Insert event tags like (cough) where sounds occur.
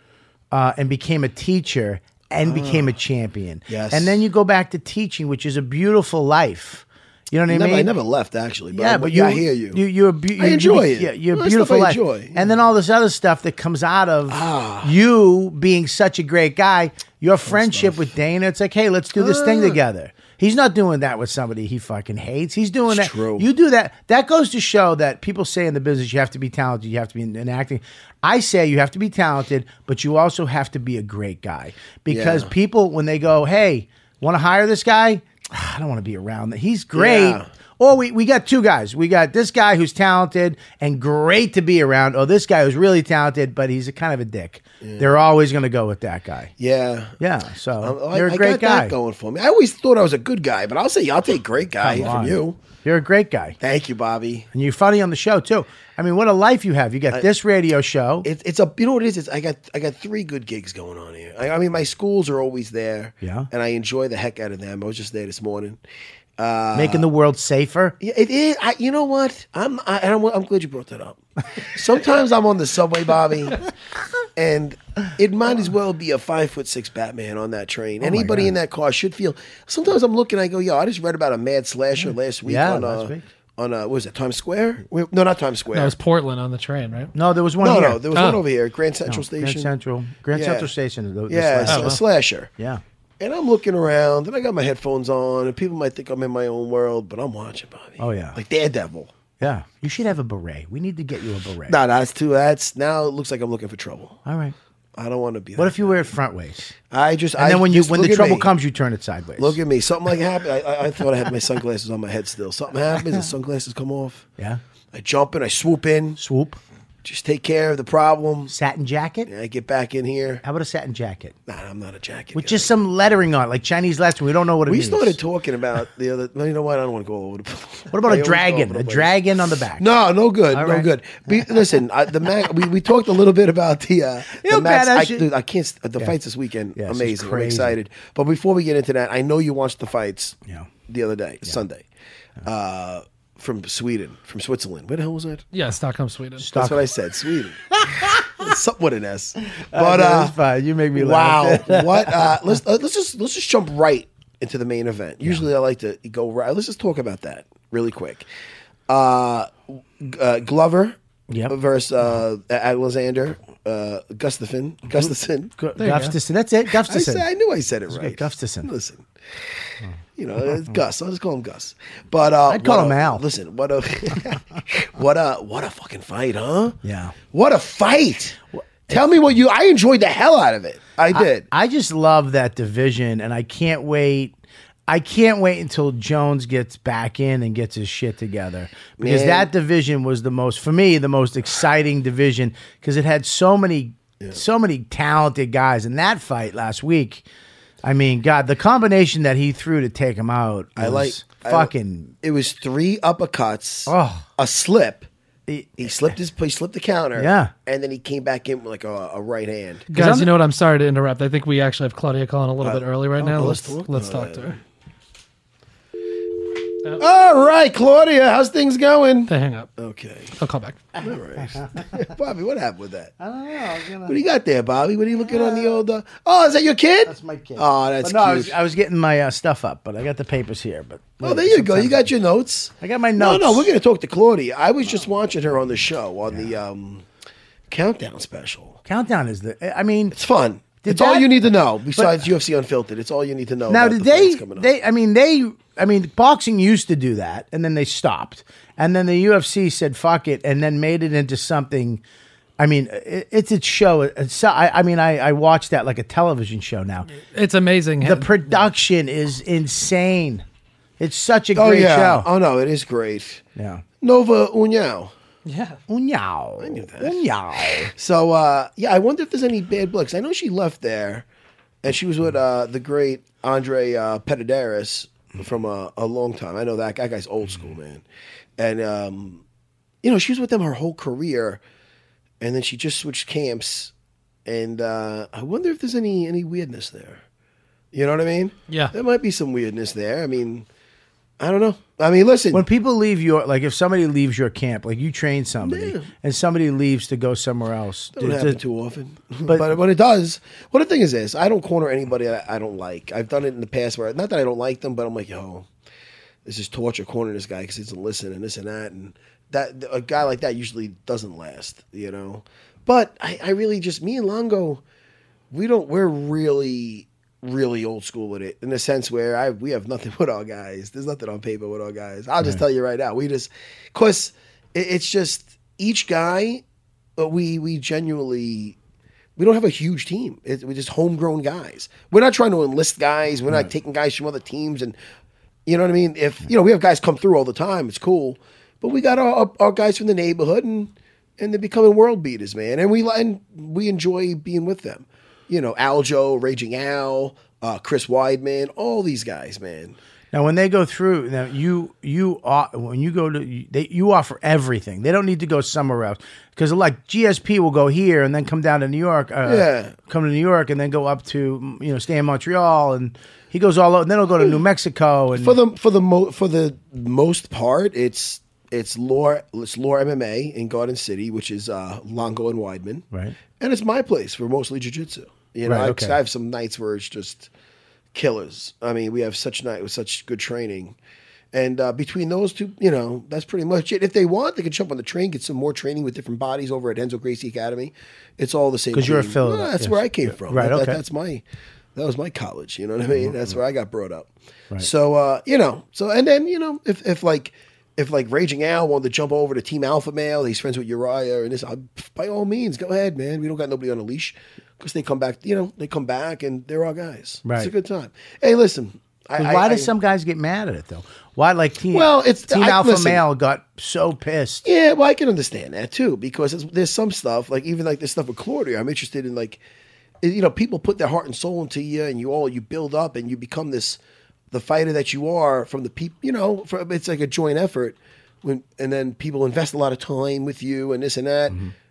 uh, and became a teacher and became a champion. Ah. Yes. and then you go back to teaching, which is a beautiful life. You know what Never, I mean? I never left actually. But yeah, I, but yeah, you, I hear you. You, you're, beau- you, I enjoy you, it. Yeah, you're Well, a that's beautiful stuff I life. enjoy, yeah. Ah. And then all this other stuff that comes out of you being such a great guy, your friendship with Dana. It's like, hey, let's do this Ah. thing together. He's not doing that with somebody he fucking hates. He's doing that. true. You do that. That goes to show that people say in the business you have to be talented, you have to be in, in acting. I say you have to be talented, but you also have to be a great guy because Yeah. people when they go, hey, want to hire this guy? (sighs) I don't want to be around that. He's great. Yeah. Or we, we got two guys. We got this guy who's talented and great to be around, or this guy who's really talented, but he's a kind of a dick. They're always going to go with that guy. yeah. Yeah. So Oh, I, you're a I great got that guy. going for me. I always thought I was a good guy, but I'll say I'll take great guy Come from on. you. You're a great guy. Thank you, Bobby. And you're funny on the show, too. I mean, what a life you have. You got this radio show. It, it's a you know what it is. It's, I got I got three good gigs going on here. I, I mean, my schools are always there. Yeah. and I enjoy the heck out of them. I was just there this morning. uh, making the world safer. Yeah, it is. I, you know what? I'm. I, and I'm, I'm glad you brought that up. Sometimes I'm on the subway, Bobby, and it might as well be a five foot six Batman on that Oh train. Anybody in that car should feel. Sometimes I'm looking. I go, yo, I just read about a mad slasher last week. Yeah, on, uh, last week. on uh, what was it Times Square? Wait, no, not Times Square. That was Portland on the train, right? No, there was one no, here. no, there was Oh. one over here, Grand Central Station. Grand Central. Grand Yeah. Central Station. th- this Yeah, last- it's a slasher. Yeah. And I'm looking around, and I got my headphones on, and people might think I'm in my own world, but I'm watching, Bobby. Oh, yeah. like Daredevil. Yeah. You should have a beret. We need to get you a beret. No, that's too. That's now it looks like I'm looking for trouble. All right. I don't want to be. What that if you wear it front ways? guy. I just. And I then when you just when the look at trouble me. comes, you turn it sideways. look at me. Something like happened. I, I, I thought I had my sunglasses on my head still. Something happens, the sunglasses come off. yeah, I jump in, I swoop in, swoop, just take care of the problem. satin jacket. And I get back in here. How about a satin jacket Nah, I'm not a jacket. with guy. just some lettering on, it, like Chinese lettering? We don't know what it we means. started talking about the other. well, You know what? I don't want to go all over the place. what about I a always go dragon? over the A place. dragon on the back. (laughs) No, no good, All no right. good. (laughs) Be, listen, I, the Mac, we, we talked a little bit about the uh, You know, the Max. badass I, shit. dude, I can't. st- The fights this weekend, Yeah, this is amazing. I'm crazy. excited. But before we get into that, I know you watched the fights. Yeah. The other day, Sunday, uh, from Sweden, from Switzerland. Where the hell was that? Yeah, Stockholm, Sweden. That's what I said. (laughs) Sweden. Somewhat an S, but but uh, fine. You make me Wow, (laughs) laugh. what? Uh, let's uh, let's just let's just jump right into the main event. Usually, I like to go right. Let's just talk about that really quick. Uh, G- uh, Glover Yep. versus uh, Alexander uh, Gustafson. Gustafson. Gustafson. That's I, said, it. I Gustafson. knew I said it right. good, Gustafson. Oh. Listen, you know it's Gus. I'll just call him Gus. But uh, I'd call what him a- Al. Listen, what a (laughs) what a what a fucking fight, huh? Yeah. What a fight. Tell me what you. I enjoyed the hell out of it. I did. I just love that division, and I can't wait. I can't wait until Jones gets back in and gets his shit together because Man. that division was the most, for me, the most exciting division because it had so many, so many talented guys in that fight last week. I mean, God, the combination that he threw to take him out, I like was I- fucking. it was three uppercuts, Oh. a slip. He- He slipped his he slipped the counter. Yeah. and then he came back in with like a, a right hand. Guys, I'm- you know what? I'm sorry to interrupt. I think we actually have Claudia calling a little Uh, bit early right now. let's Let's talk let's, to talk to her. All right, Claudia, how's things going? They hang up. Okay, I'll call back. all right. (laughs) Bobby, what happened with that? I don't know. What do you got there, Bobby? What are you looking on the old? Uh, oh, is that your kid? That's Oh, that's But no, I cute. was, I was getting my uh, stuff up, but I got the papers here. But Oh, there you go. You got your notes. I got my No, notes. Oh. no, we're gonna talk to Claudia. I was just watching her on the show on the um, countdown special. countdown is the. I mean, It's fun. Did it's all that- you need to know. Besides UFC Unfiltered, it's all you need to know. Now about did the they? fights coming up. They, I mean, they, I mean, boxing used to do that, and then they stopped, and then the UFC said fuck it, and then made it into something. I mean, it, it's its show. It's, I, I mean, I, I watch that like a television show now. It's amazing. The production is insane. It's such a Oh great yeah. show. Oh no, it is great. yeah. Nova Unyao. yeah. Unyao. I knew that. Unyao. So uh, yeah, I wonder if there's any bad blood. 'cause I know she left there, and she was with uh, the great Andre uh, Petadaris from uh, a long time. I know that guy, guy's old school man, and um, you know she was with them her whole career, and then she just switched camps, and uh, I wonder if there's any any weirdness there. You know what I mean? Yeah. there might be some weirdness there. I mean, I don't know. I mean, listen. When people leave your like, if somebody leaves your camp, like you train somebody, and somebody leaves to go somewhere else, Don't it's happen a- too (laughs) often, but, but- when it does, well, the thing is this: I don't corner anybody I, I don't like. I've done it in the past where not that I don't like them, but I'm like, yo, this is torture cornering this guy because he doesn't listen and this and that, and that a guy like that usually doesn't last, you know. But I, I really just me and Longo, we don't. We're really, really old school with it in the sense where I we have nothing (laughs) with our guys. There's nothing on paper with our guys. I'll just tell you right now. We just, cause it, it's just each guy but we we genuinely we don't have a huge team. It, we're just homegrown guys. We're not trying to enlist guys. We're not taking guys from other teams, and you know what I mean. If you know, we have guys come through all the time. It's cool, but we got our our guys from the neighborhood, and and they're becoming world beaters, man. And we li- and we enjoy being with them. You know, Aljo, Raging Al, uh, Chris Weidman, all these guys, man. Now, when they go through, now you you are when you go to you- they, you offer everything. They don't need to go somewhere else because like GSP will go here and then come down to New York. Uh, Yeah. come to New York and then go up to mm, you know stay in Montreal and he goes all over. And then he'll go to New Mexico and for the for the mo- for the most part, it's it's lore it's lore MMA in Garden City, which is uh, Longo and Weidman, Right. And it's my place for mostly jujitsu. You know, Right, I- okay. I have some nights where it's just killers. I mean, we have such night with such good training. And uh, between those two, you know, that's pretty much it. If they want, they can jump on the train, get some more training with different bodies over at Enzo Gracie Academy. It's all the same. 'Cause you're team. affiliated, No, that's yes. where I came from. Right, That- that- okay. that's my that was my college. You know what I mean? That's where I got brought up. So uh, you know, so and then you know, if if like if like Raging Al wanted to jump over to Team Alpha Male, he's friends with Uriah and this. I, by all means, go ahead, man. We don't got nobody on a leash because they come back. You know, they come back and they're our guys. It's a Right. good time. Hey, listen. I, But I- why I- do some guys get mad at it though? Why like team? Well, it's- team I- Alpha listen. Male got so pissed. Yeah, well, I can understand that too because it's, there's some stuff like even like this stuff with Claudia. I'm interested in like, i- you know, people put their heart and soul into you, and you all you build up, and you become this the fighter that you are from the people. You know, from, it's like a joint effort. When and then people invest a lot of time with you and this and that,